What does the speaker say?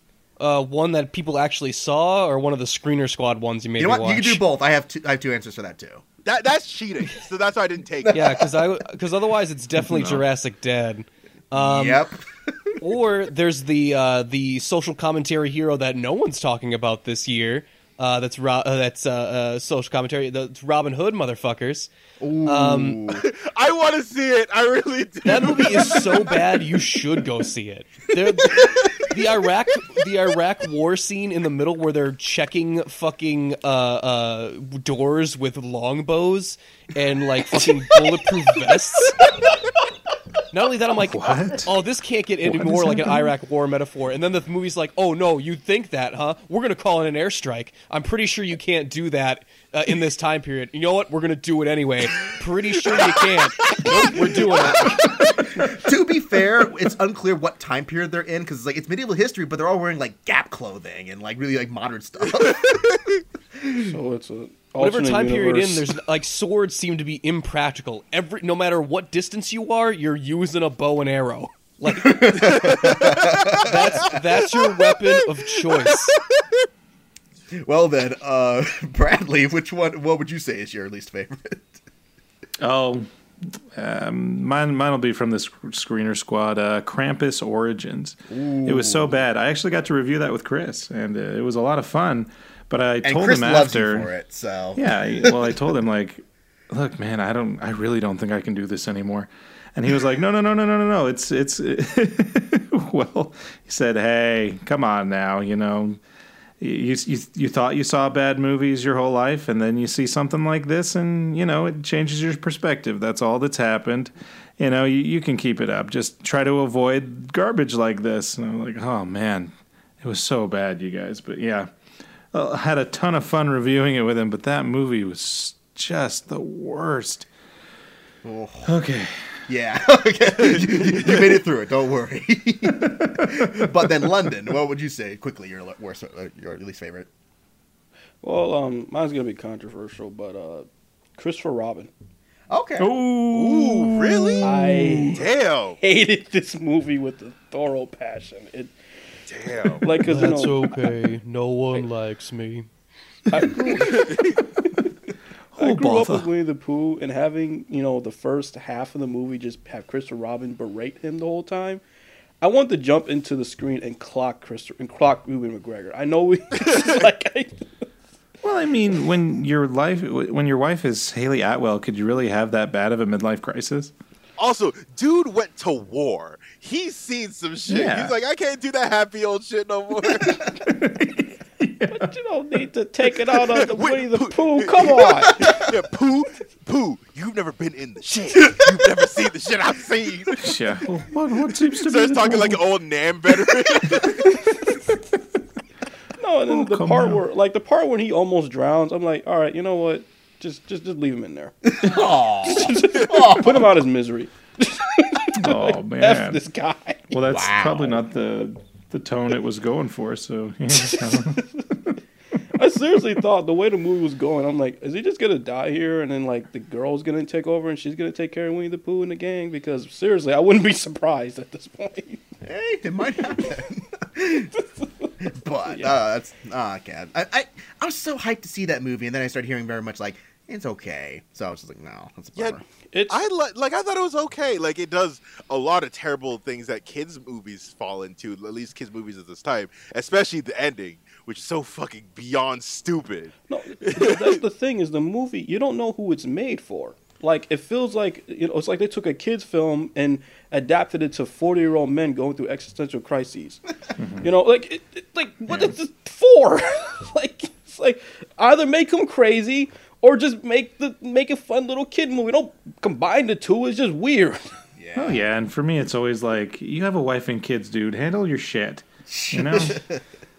Uh, one that people actually saw, or one of the Screener Squad ones you made You know me what? watch. You can do both. I have two, I have two answers for that too. That that's cheating. So that's why I didn't take it. Yeah, because I because otherwise it's definitely No. Jurassic Dead. Um, yep. Or there's the uh, the social commentary hero that no one's talking about this year. Uh, that's Ro- uh, that's uh, uh, social commentary. That's Robin Hood, motherfuckers. Um, I want to see it. I really do. that movie is so bad, you should go see it. There- the Iraq the Iraq war scene in the middle where they're checking fucking uh, uh, doors with longbows and like fucking bulletproof vests. Not only that, I'm like, What? oh, this can't get any more is like an? Iraq war metaphor. And then the movie's like, oh no, you think that, huh? We're gonna call in an airstrike. I'm pretty sure you can't do that uh, in this time period. You know what? We're gonna do it anyway. Pretty sure you can't. Nope, we're doing it. to be fair, it's unclear what time period they're in because it's like it's medieval history, but they're all wearing like Gap clothing and like really like modern stuff. So it's a Whatever alternate time period in, there's like swords seem to be impractical. Every no matter what distance you are, you're using a bow and arrow. Like that's that's your weapon of choice. well then, uh, Bradley, which one? What would you say is your least favorite? Oh, um, mine mine will be from the Screener Squad. Uh, Krampus Origins. It was so bad. I actually got to review that with Chris, and uh, it was a lot of fun. But I And told Chris him after. it, so Yeah, well, I told him like, look, man, I don't, I really don't think I can do this anymore. And he was like, no, no, no, no, no, no, no. It's, it's. well, he said, hey, come on now, you know. You, you you thought you saw bad movies your whole life, and then you see something like this, and you know it changes your perspective. That's all that's happened. You know, you, you can keep it up. Just try to avoid garbage like this. And I'm like, oh man, it was so bad, you guys. But yeah, uh, had a ton of fun reviewing it with him, but that movie was just the worst. Okay. yeah. okay, you, you- you made it through it. Don't worry. but then London, what would you say quickly? Your worst, uh, your least favorite? Well, um, mine's gonna be controversial, but uh, Christopher Robin. Okay. Ooh, really? I Damn. hated this movie with a thorough passion. It Damn. like because you know okay. No one likes me. I grew, I grew up bother. with Winnie the Pooh, and having you know the first half of the movie just have Christopher Robin berate him the whole time. I want to jump into the screen and clock Christopher and clock Ewan McGregor. I know we like I, Well, I mean, when your life, when your wife is Hayley Atwell, could you really have that bad of a midlife crisis? Also, dude went to war. He's seen some shit. Yeah. He's like, I can't do that happy old shit no more. but you don't need to take it out on the Winnie the Pooh. Come on. yeah, Pooh, Pooh, you you've never been in the shit. You've never seen the shit I've seen. Yeah. Well, what, what seems to be Starts the talking like an old Nam veteran. No, and then Oh, the part on. where, like the part when he almost drowns, I'm like, all right, you know what? Just, just, just leave him in there. Put him out his misery. Oh F man. this guy. Well, that's probably not the the tone it was going for. So yeah, I seriously thought the way the movie was going, I'm like, is he just gonna die here, and then like the girl's gonna take over, and she's gonna take care of Winnie the Pooh and the gang? Because seriously, I wouldn't be surprised at this point. Hey, it might happen. but uh, that's ah, God. I, I I was so hyped to see that movie, and then I started hearing very much like it's okay. So I was just like, no, that's a Yeah. It's I li- like. I thought it was okay. Like it does a lot of terrible things that kids movies fall into. At least kids movies at this time, especially the ending, which is so fucking beyond stupid. No, that's the thing is the movie. You don't know who it's made for. Like it feels like you know, it's like they took a kids film and adapted it to forty year old men going through existential crises. You know, like it, it- like what is this for? like it's like either make them crazy or just make the make a fun little kid movie. Don't combine the two. It's just weird. oh yeah. And for me, it's always like you have a wife and kids, dude. Handle your shit. You know.